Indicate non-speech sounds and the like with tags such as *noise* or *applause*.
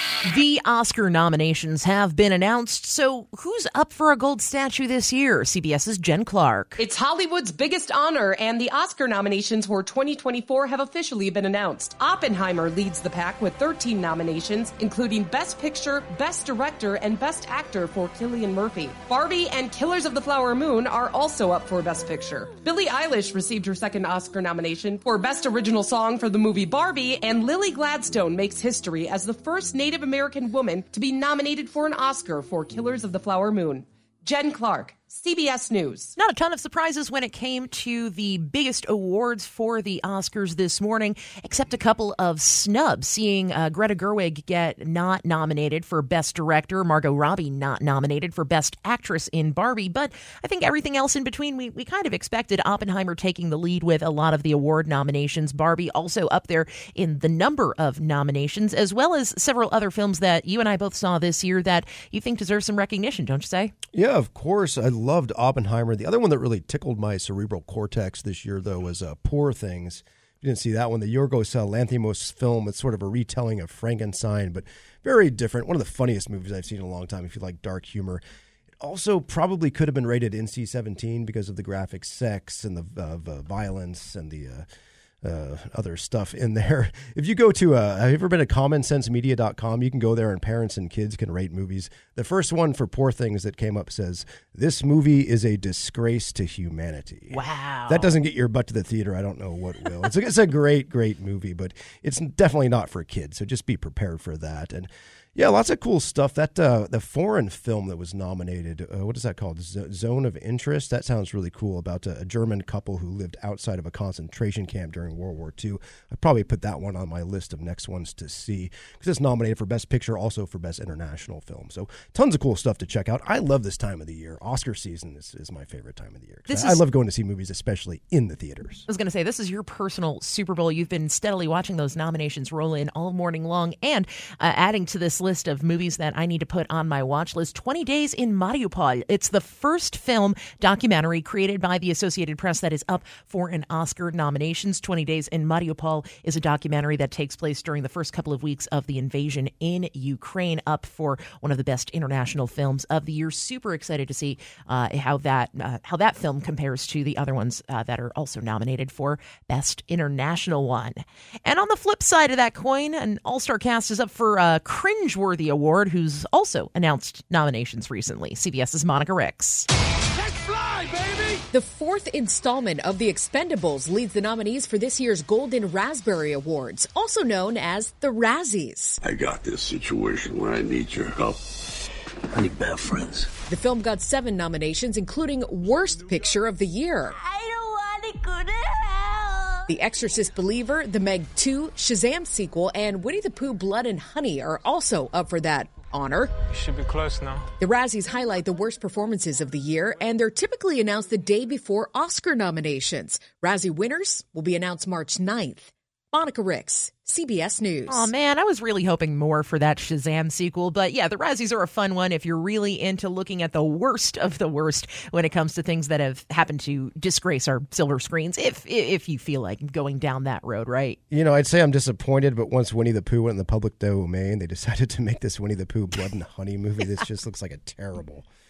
The Oscar nominations have been announced, so who's up for a gold statue this year? CBS's Jen Clark. It's Hollywood's biggest honor, and the Oscar nominations for 2024 have officially been announced. Oppenheimer leads the pack with 13 nominations, including Best Picture, Best Director, and Best Actor for Cillian Murphy. Barbie and Killers of the Flower Moon are also up for Best Picture. Billie Eilish received her second Oscar nomination for Best Original Song for the movie Barbie, and Lily Gladstone makes history as the first Native American woman to be nominated for an Oscar for Killers of the Flower Moon. Jen Clark, CBS News. Not a ton of surprises when it came to the biggest awards for the Oscars this morning, except a couple of snubs. Seeing uh, Greta Gerwig get not nominated for Best Director, Margot Robbie not nominated for Best Actress in Barbie, but I think everything else in between we, we kind of expected. Oppenheimer taking the lead with a lot of the award nominations. Barbie also up there in the number of nominations, as well as several other films that you and I both saw this year that you think deserve some recognition, don't you say? Yeah, of course. I loved Oppenheimer. The other one that really tickled my cerebral cortex this year, though, was uh, Poor Things. you didn't see that one, the Yorgos Lanthimos film. It's sort of a retelling of Frankenstein, but very different. One of the funniest movies I've seen in a long time. If you like dark humor, it also probably could have been rated NC-17 because of the graphic sex and the uh, violence and the. Uh, uh, other stuff in there. *laughs* If you go to, uh, have you ever been to commonsensemedia.com? You can go there and parents and kids can rate movies. The first one for Poor Things that came up says, This movie is a disgrace to humanity. Wow. That doesn't get your butt to the theater. I don't know what will. It's a, it's a great, great movie, but it's definitely not for kids. So just be prepared for that. And yeah, lots of cool stuff. That uh, the foreign film that was nominated, uh, what is that called? Z- Zone of Interest. That sounds really cool. About a, a, German couple who lived outside of a concentration camp during World War II. I probably put that one on my list of next ones to see because it's nominated for Best Picture, also for Best International Film. So tons of cool stuff to check out. I love this time of the year. Oscar season is, is my favorite time of the year. This I, is, I love going to see movies, especially in the theaters. I was going to say this is your personal Super Bowl. You've been steadily watching those nominations roll in all morning long, and uh, adding to this list of movies that I need to put on my watch list 20 Days in Mariupol. It's the first film documentary created by the Associated Press that is up for an Oscar nominations. 20 Days in Mariupol is a documentary that takes place during the first couple of weeks of the invasion in Ukraine, up for one of the best international films of the year. Super excited to see uh, how that uh, how that film compares to the other ones uh, that are also nominated for Best International one. And on the flip side of that coin, an All Star cast is up for a cringeworthy award who's also announced nominations recently. CBS's Monica Ricks. The fourth installment of The Expendables leads the nominees for this year's Golden Raspberry Awards, also known as the Razzies. I got this situation where I need your help. I need bad friends. The film got seven nominations, including Worst Picture of the Year. I don't want to go to hell. The Exorcist Believer, The Meg 2, Shazam sequel, and Winnie the Pooh Blood and Honey are also up for that honor. You should be close now. The Razzies highlight the worst performances of the year, and they're typically announced the day before Oscar nominations. Razzie winners will be announced March 9th. Monica Ricks, CBS News. Oh man, I was really hoping more for that Shazam sequel, but yeah, the Razzies are a fun one if you're really into looking at the worst of the worst when it comes to things that have happened to disgrace our silver screens. If if you feel like going down that road, right? You know, I'd say I'm disappointed, but once Winnie the Pooh went in the public domain, they decided to make this Winnie the Pooh Blood and Honey movie. This just looks like a terrible